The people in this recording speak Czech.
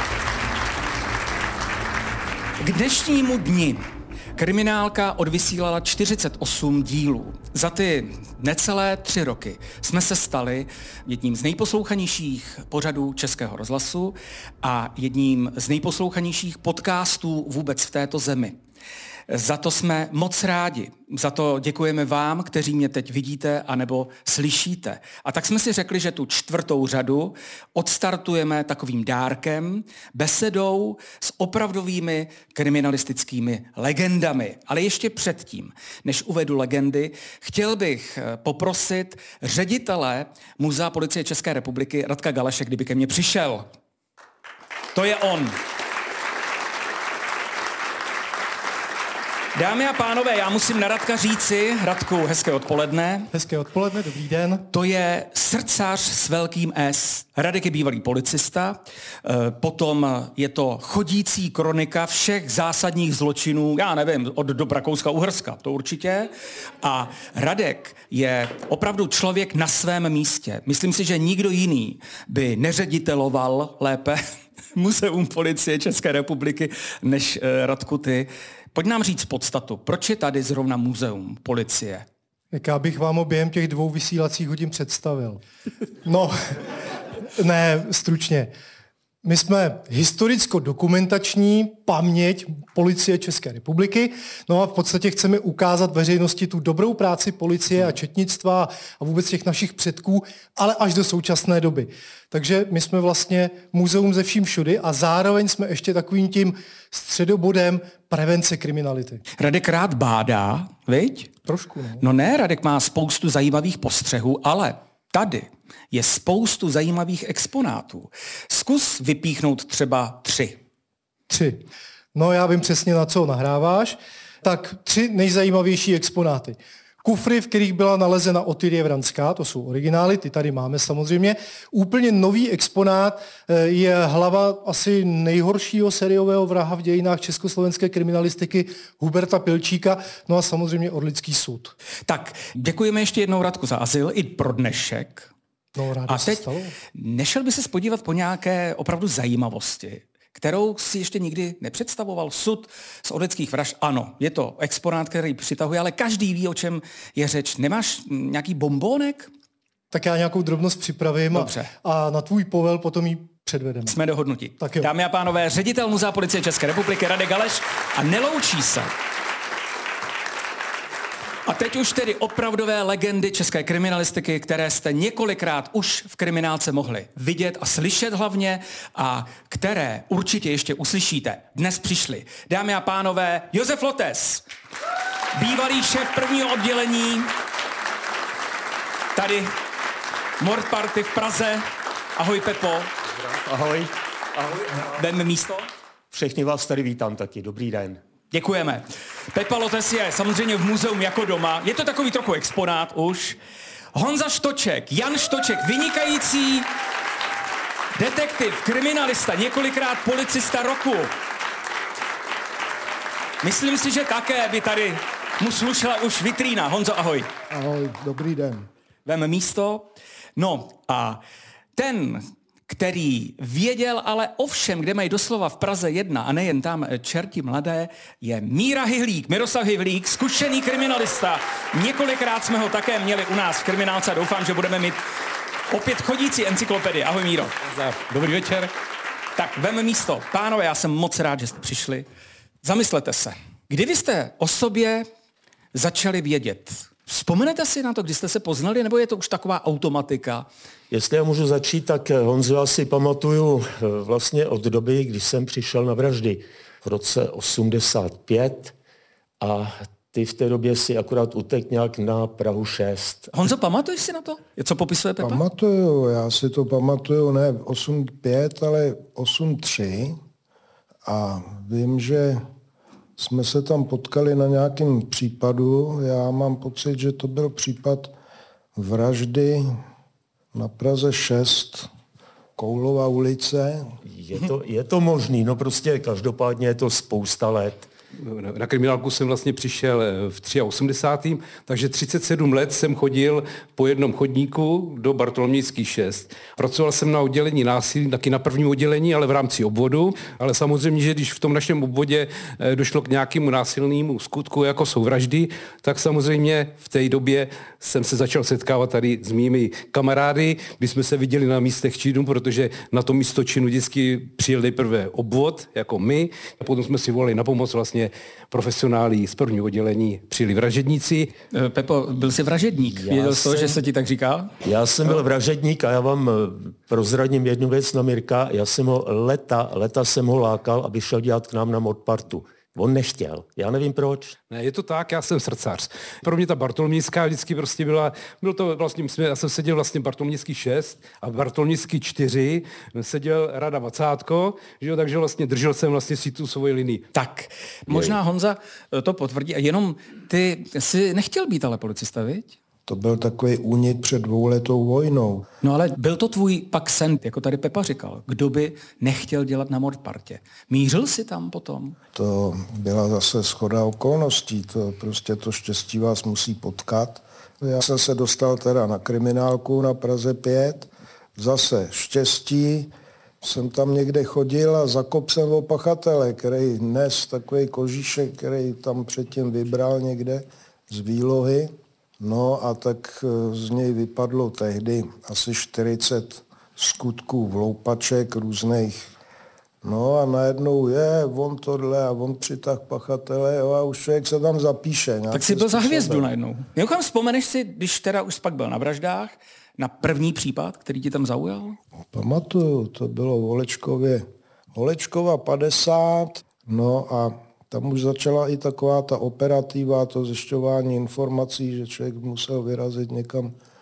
K dnešnímu dni Kriminálka odvysílala 48 dílů. Za ty necelé tři roky jsme se stali jedním z nejposlouchanějších pořadů Českého rozhlasu a jedním z nejposlouchanějších podcastů vůbec v této zemi. Za to jsme moc rádi. Za to děkujeme vám, kteří mě teď vidíte anebo slyšíte. A tak jsme si řekli, že tu čtvrtou řadu odstartujeme takovým dárkem, besedou s opravdovými kriminalistickými legendami. Ale ještě předtím, než uvedu legendy, chtěl bych eh, poprosit ředitele Muzea policie České republiky Radka Galeše, kdyby ke mně přišel. To je on. Dámy a pánové, já musím na Radka říci, Radku, hezké odpoledne. Hezké odpoledne, dobrý den. To je srdcař s velkým S. Radek je bývalý policista, eh, potom je to chodící kronika všech zásadních zločinů, já nevím, od do Rakouska Uhrska, to určitě. A Radek je opravdu člověk na svém místě. Myslím si, že nikdo jiný by neřediteloval lépe Muzeum policie České republiky než eh, Radku ty. Pojď nám říct podstatu. Proč je tady zrovna muzeum policie? Jak já bych vám ho během těch dvou vysílacích hodin představil. No, ne, stručně. My jsme historicko-dokumentační paměť policie České republiky, no a v podstatě chceme ukázat veřejnosti tu dobrou práci policie a četnictva a vůbec těch našich předků, ale až do současné doby. Takže my jsme vlastně muzeum ze vším všudy a zároveň jsme ještě takovým tím středobodem prevence kriminality. Radek rád bádá, viď? Trošku, no. No ne, Radek má spoustu zajímavých postřehů, ale tady je spoustu zajímavých exponátů. Zkus vypíchnout třeba tři. Tři. No já vím přesně, na co nahráváš. Tak tři nejzajímavější exponáty. Kufry, v kterých byla nalezena Otyrie Vranská, to jsou originály, ty tady máme samozřejmě. Úplně nový exponát eh, je hlava asi nejhoršího seriového vraha v dějinách československé kriminalistiky Huberta Pilčíka, no a samozřejmě Orlický soud. Tak, děkujeme ještě jednou Radku za azyl i pro dnešek. No, rád A se teď stalo. nešel by se podívat po nějaké opravdu zajímavosti, kterou si ještě nikdy nepředstavoval. Sud z orlických vražd, ano, je to exponát, který přitahuje, ale každý ví, o čem je řeč. Nemáš mm, nějaký bombónek? Tak já nějakou drobnost připravím Dobře. a, a na tvůj povel potom ji předvedeme. Jsme dohodnuti. Tak jo. Dámy a pánové, ředitel Muzea policie České republiky Radek Galeš a neloučí se. A teď už tedy opravdové legendy české kriminalistiky, které jste několikrát už v kriminálce mohli vidět a slyšet hlavně a které určitě ještě uslyšíte. Dnes přišli. Dámy a pánové, Josef Lotes, bývalý šéf prvního oddělení, tady Mord Party v Praze. Ahoj Pepo, Ahoj. Ahoj. vem místo. Všechny vás tady vítám taky. Dobrý den. Děkujeme. Pepa Lotes je samozřejmě v muzeum jako doma. Je to takový trochu exponát už. Honza Štoček, Jan Štoček, vynikající detektiv, kriminalista, několikrát policista roku. Myslím si, že také by tady mu slušela už vitrína. Honzo, ahoj. Ahoj, dobrý den. Vem místo. No a ten, který věděl ale ovšem, kde mají doslova v Praze jedna a nejen tam eh, čerti mladé, je Míra Hyhlík, Miroslav Hyhlík, zkušený kriminalista. Několikrát jsme ho také měli u nás v kriminálce a doufám, že budeme mít opět chodící encyklopedii. Ahoj Míro. Dobrý večer. Tak vem místo. Pánové, já jsem moc rád, že jste přišli. Zamyslete se. Kdy vy jste o sobě začali vědět? Vzpomenete si na to, kdy jste se poznali, nebo je to už taková automatika? Jestli já můžu začít, tak eh, Honzo, já si pamatuju eh, vlastně od doby, kdy jsem přišel na vraždy v roce 85 a ty v té době si akorát utek nějak na Prahu 6. Honzo, pamatuješ si na to? Co popisuje Pepa? Pamatuju, já si to pamatuju, ne 8.5, ale 8.3 a vím, že jsme se tam potkali na nějakém případu. Já mám pocit, že to byl případ vraždy na Praze 6, Koulová ulice. Je to, je to možný, no prostě každopádně je to spousta let. Na kriminálku jsem vlastně přišel eh, v 83. takže 37 let jsem chodil po jednom chodníku do Bartolomějský 6. Pracoval jsem na oddělení násilí, taky na prvním oddělení, ale v rámci obvodu. Ale samozřejmě, že když v tom našem obvodě eh, došlo k nějakému násilnému skutku, jako jsou vraždy, tak samozřejmě v té době jsem se začal setkávat tady s mými kamarády, kdy jsme se viděli na místech činu, protože na to místo činu vždycky přijel nejprve obvod, jako my, a potom jsme si volali na pomoc vlastně profesionálí z prvního oddělení přijeli vražedníci. Eh, Pepo, byl jsi vražedník. Já Věděl jsi to, že se ti tak říká? Já jsem byl vražedník a já vám eh, prozradím jednu věc na Mirka. Já jsem ho leta, leta jsem ho lákal, aby šel dělat k nám na modpartu. On nechtěl. Já nevím proč. Ne, je to tak, já jsem srdcař. Pro mě ta Bartolomějská vždycky prostě byla, byl to vlastně, já jsem seděl vlastně Bartolomějský 6 a Bartolomějský 4 seděl Rada Vacátko, že jo, takže vlastně držel jsem vlastně si tu svoji linii. Tak, možná Honza to potvrdí a jenom ty jsi nechtěl být ale policista, viď? To byl takový únik před dvouletou vojnou. No ale byl to tvůj pak sen, jako tady Pepa říkal. Kdo by nechtěl dělat na Mordpartě? Mířil si tam potom? To byla zase schoda okolností. To prostě to štěstí vás musí potkat. Já jsem se dostal teda na kriminálku na Praze 5. Zase štěstí. Jsem tam někde chodil a zakop jsem o pachatele, který dnes takový kožíšek, který tam předtím vybral někde z výlohy No a tak e, z něj vypadlo tehdy asi 40 skutků vloupaček různých. No a najednou je, on tohle a on přitah pachatele jo, a už člověk se tam zapíše. Tak si byl za hvězdu najednou. Mimochodem vzpomeneš si, když teda už pak byl na vraždách, na první případ, který ti tam zaujal? Pamatuju, to bylo v Holečkově. Holečkova 50, no a tam už začala i taková ta operativa, to zjišťování informací, že člověk musel vyrazit někam